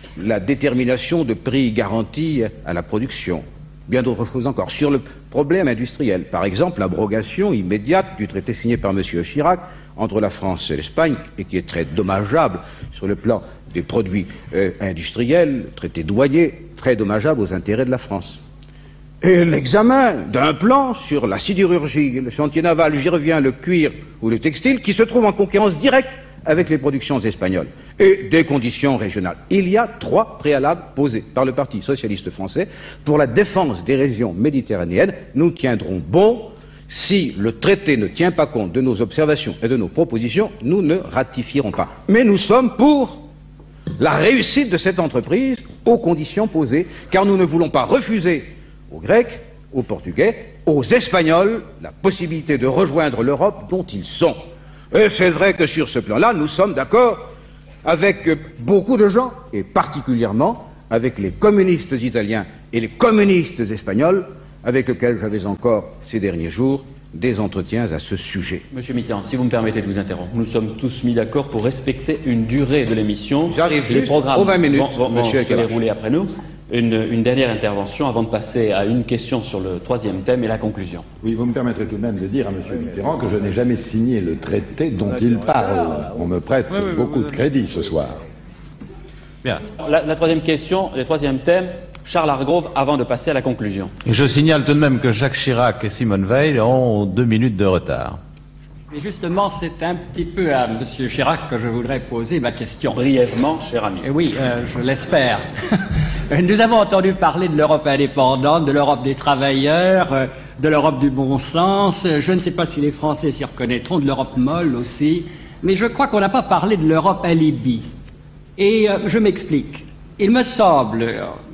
la détermination de prix garantis à la production, bien d'autres choses encore. Sur le problème industriel, par exemple, l'abrogation immédiate du traité signé par M. Chirac entre la France et l'Espagne, et qui est très dommageable sur le plan des produits euh, industriels, traité douanier, très dommageable aux intérêts de la France. Et l'examen d'un plan sur la sidérurgie, le chantier naval, j'y reviens, le cuir ou le textile, qui se trouve en concurrence directe avec les productions espagnoles et des conditions régionales. Il y a trois préalables posés par le Parti socialiste français pour la défense des régions méditerranéennes. Nous tiendrons bon. Si le traité ne tient pas compte de nos observations et de nos propositions, nous ne ratifierons pas. Mais nous sommes pour la réussite de cette entreprise aux conditions posées, car nous ne voulons pas refuser aux Grecs, aux Portugais, aux Espagnols la possibilité de rejoindre l'Europe dont ils sont. Et c'est vrai que sur ce plan-là, nous sommes d'accord avec beaucoup de gens, et particulièrement avec les communistes italiens et les communistes espagnols, avec lesquels j'avais encore ces derniers jours des entretiens à ce sujet. Monsieur Mitterrand, si vous me permettez de vous interrompre, nous sommes tous mis d'accord pour respecter une durée de l'émission. J'arrive juste programmes aux 20 minutes, vont, vont- monsieur dérouler après nous. Une, une dernière intervention avant de passer à une question sur le troisième thème et la conclusion. Oui, vous me permettrez tout de même de dire à M. Mitterrand que je n'ai jamais signé le traité dont il parle. On me prête Oui, oui, beaucoup oui, de crédit ce soir. Bien. La, la troisième question, le troisième thème, Charles Hargrove, avant de passer à la conclusion. Et je signale tout de même que Jacques Chirac et Simone Veil ont deux minutes de retard. Et justement, c'est un petit peu à M. Chirac que je voudrais poser ma question. Brièvement, cher ami. Eh oui, euh, je l'espère. Nous avons entendu parler de l'Europe indépendante, de l'Europe des travailleurs, euh, de l'Europe du bon sens. Je ne sais pas si les Français s'y reconnaîtront, de l'Europe molle aussi. Mais je crois qu'on n'a pas parlé de l'Europe alibi. Et euh, je m'explique. Il me semble,